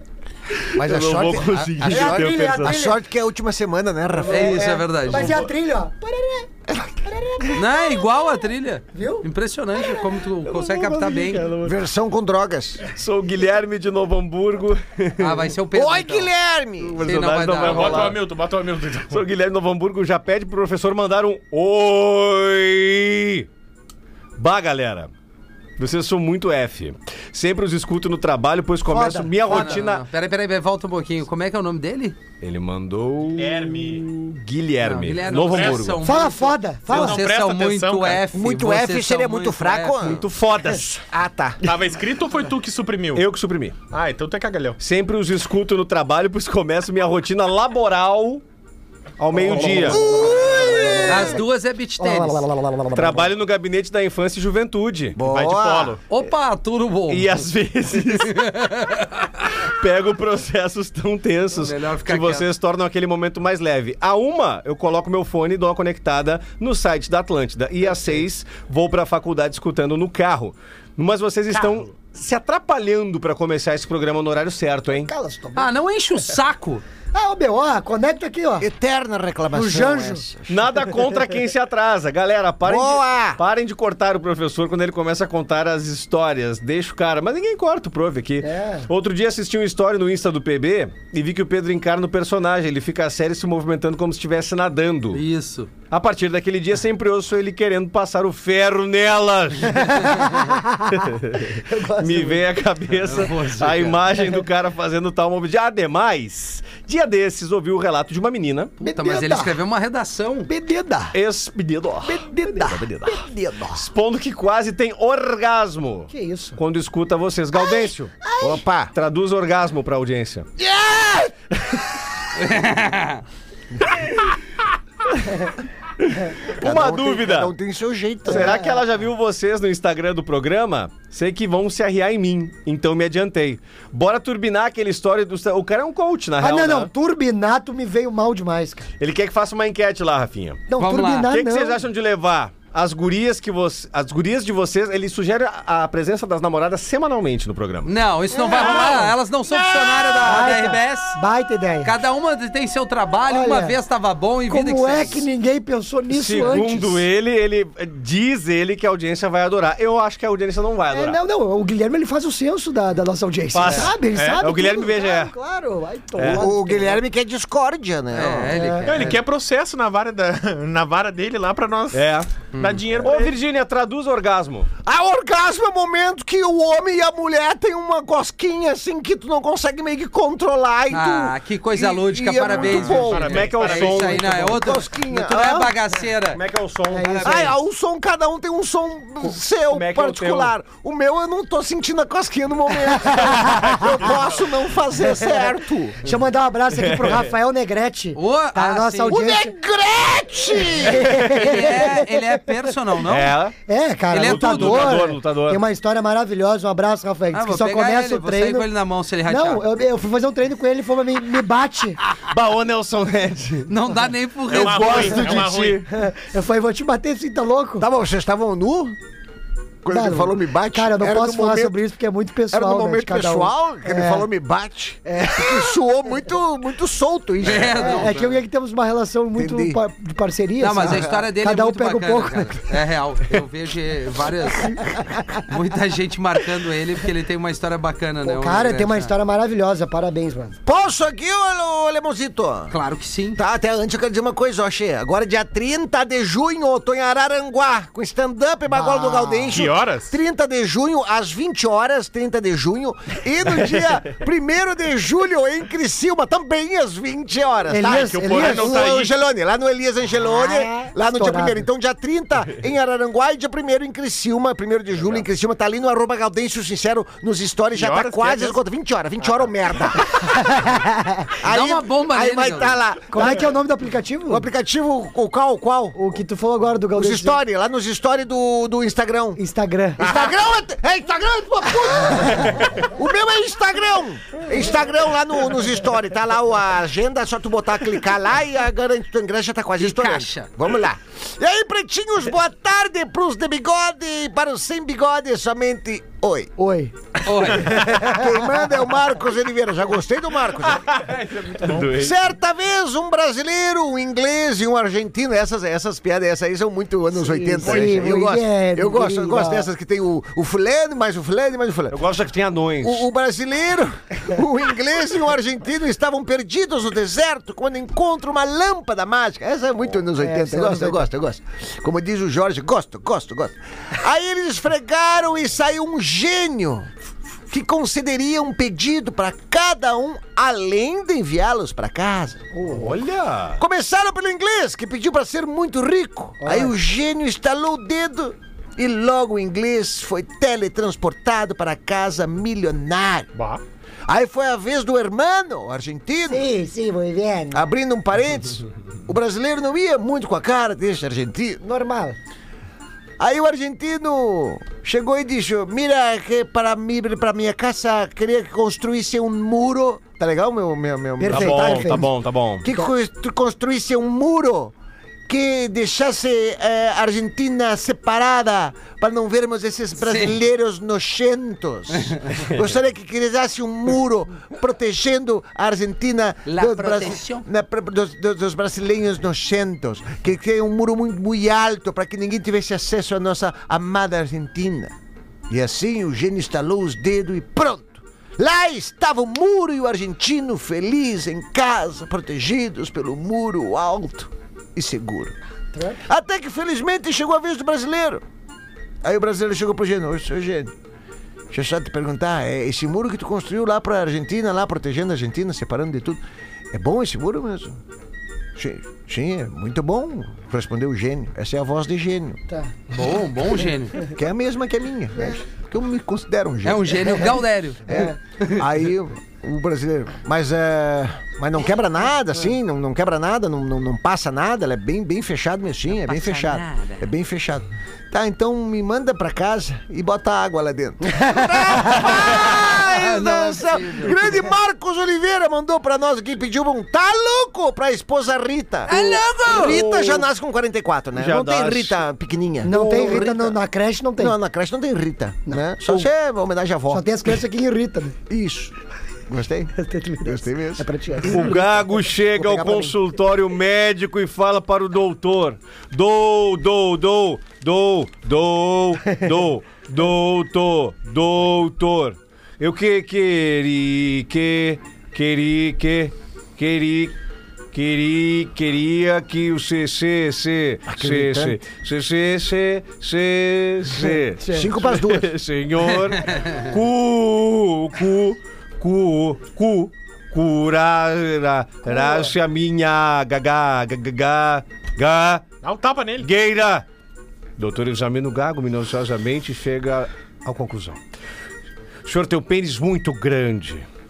Mas a sorte, conseguir a, a, ter o sorte- pensamento. a sorte que é a última semana, né, Rafa? É isso, é verdade. Mas é a trilha, ó. Não, é igual a trilha. Viu? Impressionante como tu consegue captar bem. Versão com drogas. Sou o Guilherme de Novo Hamburgo. Ah, vai ser o Pedro. Oi, então. Guilherme! Sim, não vai dar, vai Bota o rolar. Hamilton, bota o Hamilton então. Sou o Guilherme de Novo Hamburgo. Já pede pro professor mandar um oi. Bah, galera. Vocês são muito F. Sempre os escuto no trabalho, pois começo minha Não, não, rotina. não, não. Peraí, peraí, peraí, volta um pouquinho. Como é que é o nome dele? Ele mandou. Guilherme. Guilherme. Novo vocês é Hamburgo. um são Fala muito- foda, fala. Não Vocês presta são atenção, muito cara. F. Muito vocês F são seria muito fraco? F. Muito fodas. Ah, tá. Tava escrito ou foi tu que suprimiu? Eu que suprimi. Ah, então tu é cagalhão. Sempre os escuto no trabalho, pois começo minha rotina laboral ao meio-dia. As duas é beat tênis. Trabalho no gabinete da infância e juventude. Vai de Boa. polo. Opa, tudo bom. E às vezes. pego processos tão tensos É melhor ficar que vocês tornam aquele momento mais leve. A uma, eu coloco meu fone e dou uma conectada no site da Atlântida. E às seis, vou pra faculdade escutando no carro. Mas vocês estão se atrapalhando pra começar esse programa no horário certo, hein? Cala sua boca. Ah, não enche o saco. Ah, ô meu, ó, conecta aqui, ó. Eterna reclamação. No Janjo. essa. Nada contra quem se atrasa. Galera, parem, Boa! De, parem de cortar o professor quando ele começa a contar as histórias. Deixa o cara. Mas ninguém corta o prof aqui. É. Outro dia assisti um story no Insta do PB e vi que o Pedro encarna o personagem. Ele fica sério se movimentando como se estivesse nadando. Isso. A partir daquele dia, sempre ouço ele querendo passar o ferro nelas. Me vem à cabeça é. a imagem do cara fazendo tal movimento. Ademais, dia desses, ouvi o relato de uma menina Puta, mas ele escreveu uma redação. Bededa. Expedido. Bededa. Bededa. Expondo que quase tem orgasmo. Que isso? Quando escuta vocês. Gaudêncio, Opa. traduz orgasmo pra audiência. um Uma dúvida. Não um tem seu jeito. né? Será que ela já viu vocês no Instagram do programa? Sei que vão se arriar em mim, então me adiantei. Bora turbinar aquela história do. O cara é um coach, na Ah, real. não, não. né? Turbinato me veio mal demais, cara. Ele quer que faça uma enquete lá, Rafinha. Não, Vamos lá. turbinar O que, que Ah, não. vocês acham de levar as gurias que vocês. As gurias de vocês. Ele sugere a, a presença das namoradas semanalmente no programa. Não, isso não vai rolar. Elas não são funcionárias da, da Baita, RBS. Ah, Baita ideia. Cada uma tem seu trabalho, tá. Olha, uma vez tava bom e vida Como que é segue. que ninguém pensou nisso antes? Segundo ele, ele eh, diz ele que a audiência vai adorar. Eu acho que a audiência não vai É, adorar. não, não, o Guilherme ele faz o censo da, da nossa audiência. Faz. Sabe, ele É, sabe. é o Guilherme tudo, BGE. Claro, claro, vai tomar. É. O, o Guilherme quer discórdia, né? É, ele Não, quer. ele quer processo na vara, da, na vara dele lá pra nós É. dar dinheiro pra Ô, ele. Virgínia, traduz orgasmo. A orgasmo é o momento que o homem e a mulher têm uma cosquinha assim que tu não consegue meio que controlar e tu. Ah, que coisa e- lúdica, e é parabéns, muito bom. Virgínia. Como é que é o Parabéns, som? Isso aí, não, é outro. Tosquinha, Tu não ah. é hã? bagaceira. Como é que é o som? Ah, é, o som, cada um tem um som seu como é que é o particular. o, meu eu não tô sentindo a cosquinha no momento. eu posso não fazer certo. Deixa eu mandar um abraço aqui pro Rafael Negrete. Ô, tá ah, na nossa sim. O audiência. Negrete! Ele é, ele é personal, não? É. É, cara, Ele é lutador. tudo, lutador, lutador. Tem uma história maravilhosa. Um abraço, Rafael. Diz Ah, que vou só pegar começa ele, o vou sair treino. com ele na mão se ele ratear. Não, Não, eu, eu fui fazer um treino com ele e falou: me, me bate. Baô Nelson Red. dá nem pro É uma resto. ruim, é Tá uma ruim. Eu falei: vou te bater, você tá louco? Tá bom, vocês estavam nu? Quando Cara, ele falou me bate. Cara, eu não era posso do falar momento- sobre isso porque é muito pessoal. Era no né, de momento cada um. pessoal que ele É. falou me bate. Porque Suou muito, muito solto isso. É, não, É, é que eu e ele temos uma relação muito né? Entendi. par- de parceria. Não, mas assim. a história dele Cada é um muito pega bacana, um pouco. né? cara. É real. Eu vejo várias... Muita gente marcando ele, porque ele tem uma história bacana, né? o Cara, tem uma Negrete, né? história maravilhosa. Parabéns, mano. Posso aqui, ô, ô Lemãozito? Claro que sim. Tá, até antes eu quero dizer uma coisa, ó, Che. Agora, é dia 30 de junho, eu tô em Araranguá, com stand-up e Bagola do Gaudêncio. Ah, Que horas? 30 de junho, às 20 horas, 30 de junho. E no dia 1 de julho, em Criciúma, também às 20 horas. tá? Elias, que o Porã Elias, não tá aí. Angelone, lá no Elias Angelone, é, Ah, lá no estourado. dia 1 Então, dia 30 em Araranguá e dia 1 em Criciúma, 1 de julho em Criciúma, tá ali no arroba Gaudêncio Sincero, nos stories, já tá horas que é quase mesmo? esgotado. 20 horas, 20 horas, ô merda. aí, uma bomba Aí nele, vai Gaudêncio. tá lá. como é que é o nome do aplicativo? O aplicativo, o qual, o qual? O que tu falou agora do Os Galdês. stories, lá nos stories do, do Instagram. Instagram. Instagram é, é Instagram, é tua puta! O meu é Instagram! Instagram lá no, nos stories, tá lá o- a agenda, é só tu botar, clicar lá e a garante do ingresso já tá quase estourando. caixa. Vamos lá. E aí, pretinhos, boa tarde pros de bigode e para os sem bigode, somente oi. Oi. Olha, Quem manda é o Marcos Oliveira, já gostei do Marcos. Certa vez, um brasileiro, um inglês e um argentino, essas, essas piadas essas aí são muito anos 80, né? sim, eu, muito gosto, bem, eu gosto, eu gosto querida. dessas que tem o, o fulano, mais o fulano, mais o fulano. Eu gosto que tem anões. O, o brasileiro, o inglês e o argentino estavam perdidos no deserto quando encontram uma lâmpada mágica. Essa é muito anos 80. essa é Eu anos gosto, eu gosto, eu gosto. Como diz o Jorge, gosto, gosto, gosto. Aí eles esfregaram e saiu um gênio que concederia um pedido para cada um, além de enviá-los para casa. Olha! Começaram pelo inglês, que pediu para ser muito rico. Aí o gênio estalou o dedo e logo o inglês foi teletransportado para casa milionário. Bah. Aí foi a vez do hermano argentino. Sim, sim, muito bem. Abrindo um parênteses, o brasileiro não ia muito com a cara deste argentino. Normal. Aí o argentino chegou e disse: Mira, que para, mim, para minha casa queria que construísse um muro. Tá legal, meu? meu, meu Tá Perfeito, bom, perfeito. tá bom, tá bom. que constru- construísse um muro que deixasse eh, a Argentina separada para não vermos esses brasileiros nojentos. Gostaria que criasse um muro protegendo a Argentina La dos, bra- protección. na- pra- dos- dos- dos brasileiros nojentos. Que tenha um muro muito, muito alto para que ninguém tivesse acesso à nossa amada Argentina. E assim o gênio estalou os dedos e pronto! Lá estava o muro e o argentino feliz em casa, protegidos pelo muro alto e seguro. Até que felizmente chegou a vez do brasileiro. Aí o brasileiro chegou pro gênio, ô seu gênio, deixa eu só te perguntar, é esse muro que tu construiu lá pra Argentina, lá protegendo a Argentina, separando de tudo, é bom esse muro mesmo? Sim, sim, é muito bom, respondeu o gênio. Essa é a voz de gênio, Tá. Bom, bom gênio. que é a mesma que a minha, né? que eu me considero um É gênio. um gênio Gaudério. É. Aí o o brasileiro. Mas é. Mas não quebra nada, assim, não, não quebra nada, não, não, não passa nada, ela é bem, bem fechado mesmo, sim, é bem passa fechado. nada. É bem fechado. Tá, então me manda pra casa e bota água lá dentro. Rapaz Não é do céu! possível. Grande Marcos Oliveira mandou pra nós aqui, pediu um tá louco pra esposa Rita. Tá louco! Rita já nasce com 44, né? Já não tem nasce. Rita pequenininha. Oh. Não tem Rita, não não- na creche não tem. Oh. Não, na creche não tem Rita, né? Só se é homenagem à avó. Só tem as crianças que irritam. né? Isso. Gostei? Gostei mesmo. É pra ti. é. O gago chega ao pegar pra mim. consultório médico e fala para o doutor: Dou, dou, dou, dou, dou, dou, doutor, doutor. Eu que queri, que, queri, que, queri, queri, queria que o CC, C, C, C, C, C, C, C, C, Cinco para as duas. Senhor, cu, cu, cu, cu, curar-se a minha gaga, gaga, gaga, Dá um tapa nele. gueira. Doutor examina o gago minuciosamente e chega à conclusão. Senhor, teu pênis muito grande.